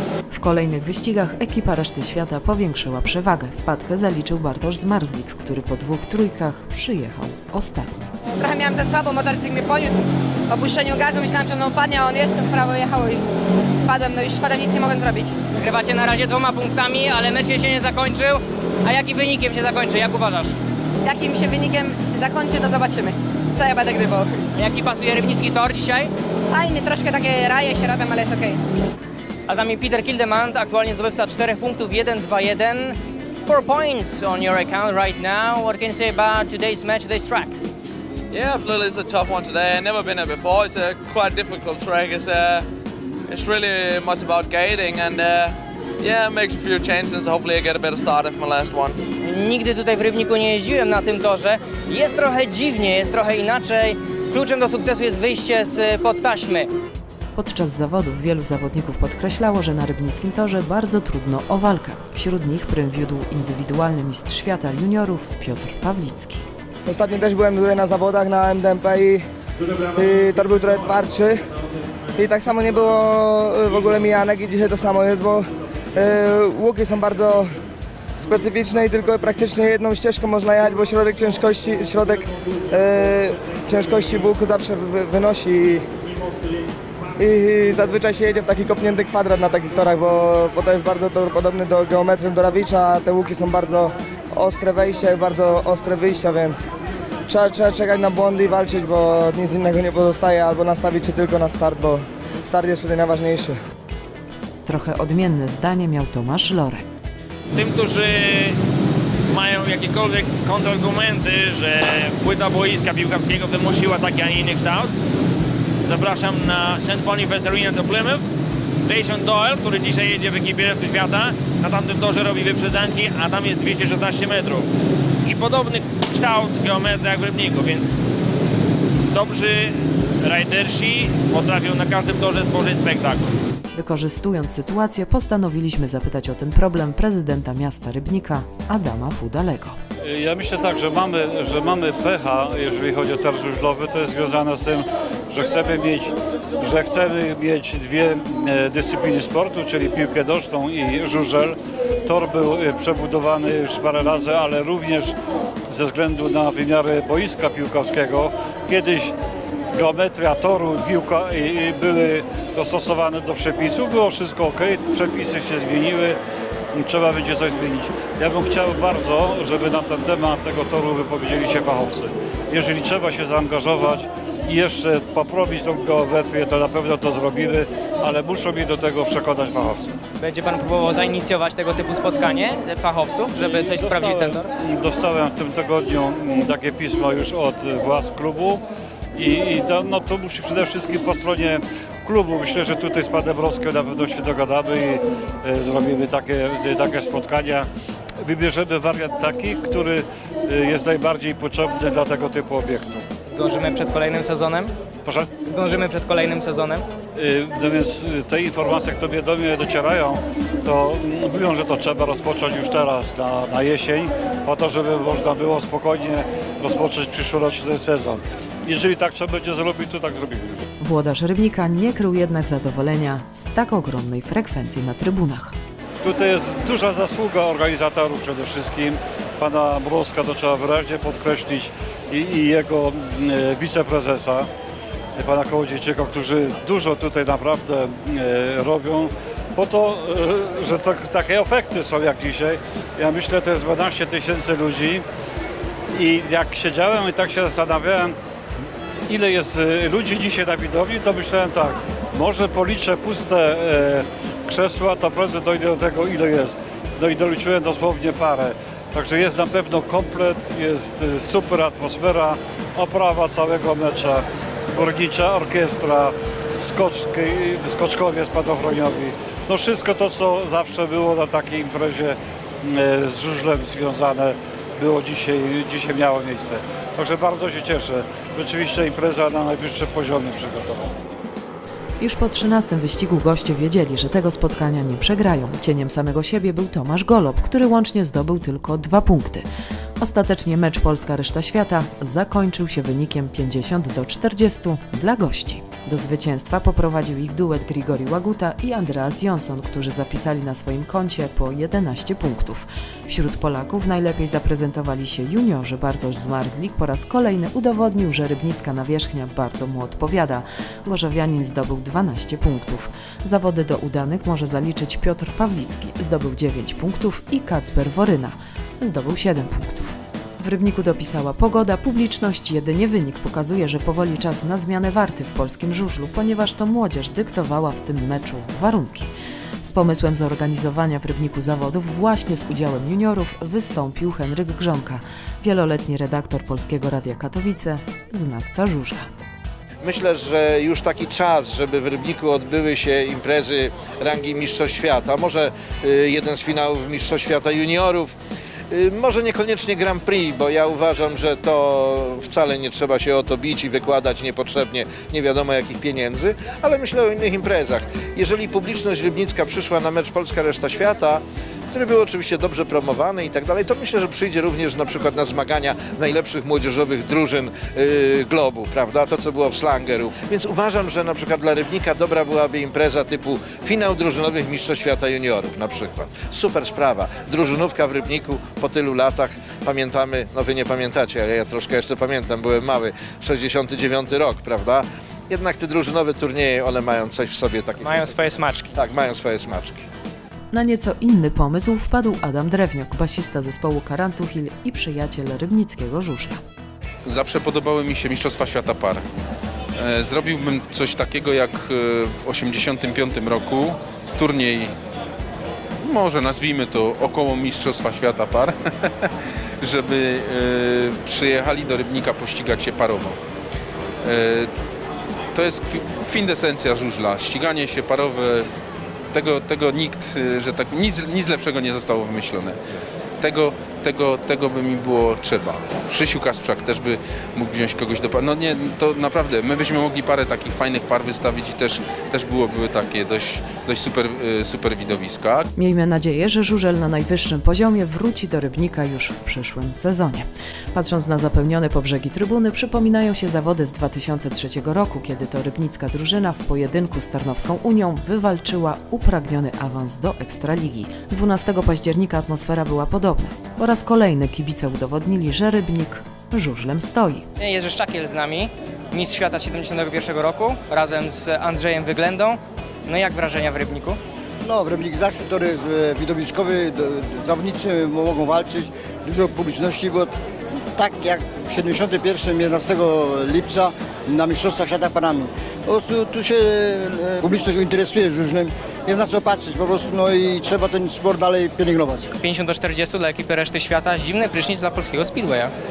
W kolejnych wyścigach ekipa reszty świata powiększyła przewagę. Wpadkę zaliczył Bartosz Zmarzlik, który po dwóch trójkach przyjechał ostatni. Trochę miałam za słabo, motorcyk mnie poniósł. Po opuszczeniu gazu myślałam, że on upadnie, a on jeszcze w prawo jechał i spadłem. No już spadłem, nic nie mogłem zrobić. Wygrywacie na razie dwoma punktami, ale mecz się nie zakończył. A jakim wynikiem się zakończy? Jak uważasz? Jakim się wynikiem zakończy, to zobaczymy. Co ja będę grywał. Jak Ci pasuje rybnicki tor dzisiaj? Fajnie, troszkę takie raje się robią, ale jest okej. A za nami Peter Kildemand, aktualnie zdobywca 4 punktów, 1-2-1. 4 points on your account right now. What can you say about today's match, today's track? Yeah, absolutely. It's a tough one today. I've never been there before. It's a quite difficult track. It's uh, it's really much about gating and uh, yeah, make a few changes. Hopefully, I get a better start than my last one. Nigdy tutaj w Rybniku nie jeździłem na tym torze. Jest trochę dziwnie, jest trochę inaczej. Kluczem do sukcesu jest wyjście z pod taśmy. Podczas zawodów wielu zawodników podkreślało, że na rybnickim torze bardzo trudno o walkę. Wśród nich prym wiódł indywidualny mistrz świata juniorów Piotr Pawlicki. Ostatnio też byłem tutaj na zawodach na MDMP i, i tor był trochę twardszy. I tak samo nie było y, w ogóle mijanek i dzisiaj to samo jest, bo y, łuki są bardzo specyficzne i tylko praktycznie jedną ścieżką można jechać, bo środek ciężkości, środek y, ciężkości łuku zawsze wy, wynosi i, zazwyczaj się jedzie w taki kopnięty kwadrat na takich torach, bo, bo to jest bardzo tor podobny do geometrium Dorawicza, a te łuki są bardzo ostre wejścia i bardzo ostre wyjścia, więc trzeba, trzeba czekać na błędy i walczyć, bo nic innego nie pozostaje, albo nastawić się tylko na start, bo start jest tutaj najważniejszy. Trochę odmienne zdanie miał Tomasz Lorek. Tym, którzy mają jakiekolwiek kontrargumenty, że płyta boiska piłkarskiego wymusiła taki, a nie inny kształt, zapraszam na St. Boniface Arena do Plymouth. Jason Doyle, który dzisiaj jedzie w ekipie świata, na tamtym torze robi wyprzedzanki, a tam jest 216 metrów. I podobny kształt geometrii jak w Rybniku, więc dobrzy rajdersi potrafią na każdym torze stworzyć spektakl. Wykorzystując sytuację, postanowiliśmy zapytać o ten problem prezydenta miasta Rybnika Adama Fudalego. Ja myślę tak, że mamy, że mamy pecha, jeżeli chodzi o tor żużlowy, to jest związane z tym, że chcemy mieć, że chcemy mieć dwie e, dyscypliny sportu, czyli piłkę nożną i żużel. Tor był e, przebudowany już parę razy, ale również ze względu na wymiary boiska piłkarskiego. Kiedyś geometria toru piłka i były dostosowane do przepisów, było wszystko ok, przepisy się zmieniły, trzeba będzie coś zmienić. Ja bym chciał bardzo, żeby na ten temat tego toru wypowiedzieli się fachowcy. Jeżeli trzeba się zaangażować, i jeszcze poprawić tą geometrię, to na pewno to zrobimy, ale muszą mnie do tego przekonać fachowcy. Będzie Pan próbował zainicjować tego typu spotkanie fachowców, żeby coś sprawdzić ten tor? Dostałem w tym tygodniu mm, takie pismo już od władz klubu i, i to, no, to musi przede wszystkim po stronie klubu. Myślę, że tutaj z panem Roskiem na pewno się dogadamy i e, zrobimy takie, e, takie spotkania. Wybierzemy wariant taki, który e, jest najbardziej potrzebny dla tego typu obiektu. Zdążymy przed kolejnym sezonem? Proszę? Zdążymy przed kolejnym sezonem? Y, No więc y, te informacje, które do mnie docierają, to mówią, że to trzeba rozpocząć już teraz, na, na jesień, po to, żeby można było spokojnie rozpocząć przyszłoroczny sezon. Jeżeli tak trzeba będzie zrobić, to tak zrobimy. Włodarz Rybnika nie krył jednak zadowolenia z tak ogromnej frekwencji na trybunach. Tutaj jest duża zasługa organizatorów przede wszystkim. Pana Mrozka to trzeba wyraźnie podkreślić i, i jego e, wiceprezesa, e, pana Kołodziejczyka, którzy dużo tutaj naprawdę e, robią po to, że tak, takie efekty są jak dzisiaj. Ja myślę, to jest 12 tysięcy ludzi i jak siedziałem i tak się zastanawiałem, ile jest ludzi dzisiaj na widowni, to myślałem tak, może policzę puste krzesła, to prędzej dojdę do tego, ile jest. No i doliczyłem dosłownie parę. Także jest na pewno komplet, jest e, super atmosfera, oprawa całego mecza, górnicza orkiestra, skoczki, skoczkowie spadochroniowi. No wszystko to, co zawsze było na takiej imprezie e, z żużlem związane, było dzisiaj, dzisiaj miało miejsce. Także bardzo się cieszę. Rzeczywiście impreza na najwyższym poziomie przygotowana. Już po 13 wyścigu goście wiedzieli, że tego spotkania nie przegrają. Cieniem samego siebie był Tomasz Golob, który łącznie zdobył tylko dwa punkty. Ostatecznie mecz Polska-Reszta Świata zakończył się wynikiem 50 do 40 dla gości. Do zwycięstwa poprowadził ich duet Grigori Łaguta i Andreas Jonsson, którzy zapisali na swoim koncie po 11 punktów. Wśród Polaków najlepiej zaprezentowali się juniorzy. Bartosz Zmarzlik po raz kolejny udowodnił, że rybnicka nawierzchnia bardzo mu odpowiada. Gorzowianin zdobył 12 punktów. Zawody do udanych może zaliczyć Piotr Pawlicki, zdobył 9 punktów i Kacper Woryna, zdobył 7 punktów. W Rybniku dopisała pogoda, publiczność, jedynie wynik pokazuje, że powoli czas na zmianę warty w polskim żużlu, ponieważ to młodzież dyktowała w tym meczu warunki. Z pomysłem zorganizowania w Rybniku zawodów właśnie z udziałem juniorów wystąpił Henryk Grzonka, wieloletni redaktor Polskiego Radia Katowice, znawca żużla. Myślę, że już taki czas, żeby w Rybniku odbyły się imprezy rangi Mistrzostw Świata. Może y, jeden z finałów Mistrzostw Świata juniorów. Y, Może niekoniecznie Grand Prix, bo ja uważam, że to wcale nie trzeba się o to bić i wykładać niepotrzebnie nie wiadomo jakich pieniędzy, ale myślę o innych imprezach. Jeżeli publiczność rybnicka przyszła na mecz Polska Reszta Świata, który był oczywiście dobrze promowany i tak dalej, to myślę, że przyjdzie również na przykład na zmagania najlepszych młodzieżowych drużyn yy, Globu, prawda? To, co było w Slangeru. Więc uważam, że na przykład dla Rybnika dobra byłaby impreza typu finał drużynowych Mistrzostw Świata Juniorów na przykład. Super sprawa. Drużynówka w Rybniku po tylu latach. Pamiętamy, no wy nie pamiętacie, ale ja troszkę jeszcze pamiętam, byłem mały, 69 rok, prawda? Jednak te drużynowe turnieje, one mają coś w sobie takiego. Mają swoje smaczki. Tak, mają swoje smaczki. Na nieco inny pomysł wpadł Adam Drewniok, basista zespołu Karantuchil i przyjaciel rybnickiego żużla. Zawsze podobały mi się Mistrzostwa Świata Par. E, Zrobiłbym coś takiego jak e, w 1985 roku turniej, może nazwijmy to około Mistrzostwa Świata Par, żeby e, przyjechali do Rybnika pościgać się parowo. To jest kwi- kwintesencja żużla, ściganie się parowe, tego, tego nikt, e, że tak, nic, nic lepszego nie zostało wymyślone. Tego, tego, tego by mi było trzeba. Krzysiu Kasprzak też by mógł wziąć kogoś do. No nie, to naprawdę, my byśmy mogli parę takich fajnych par wystawić i też, też byłoby takie dość, dość super, e, super widowiska. Miejmy nadzieję, że żużel na najwyższym poziomie wróci do Rybnika już w przyszłym sezonie. Patrząc na zapełnione po brzegi trybuny, przypominają się zawody z 2003 roku, kiedy to rybnicka drużyna w pojedynku z Tarnowską Unią wywalczyła upragniony awans do Ekstraligi. 12 października atmosfera była podobna. Po raz kolejny kibice udowodnili, że Rybnik żużlem stoi. Jerzy Szczakiel z nami, mistrz świata 71 roku, razem z Andrzejem Wyględą. No jak wrażenia w Rybniku? No, w Rybnik zawsze tor jest widowiskowy, zawodnicy mogą walczyć, dużo publiczności, bo tak jak w 71 11 lipca na Mistrzostwach Świata Panami. Po prostu tu się e, publiczność interesuje żużlem, jest na co patrzeć po prostu, no i trzeba ten sport dalej pielęgnować. 50 do 40 dla ekipy reszty świata, zimny prysznic dla polskiego Speedwaya.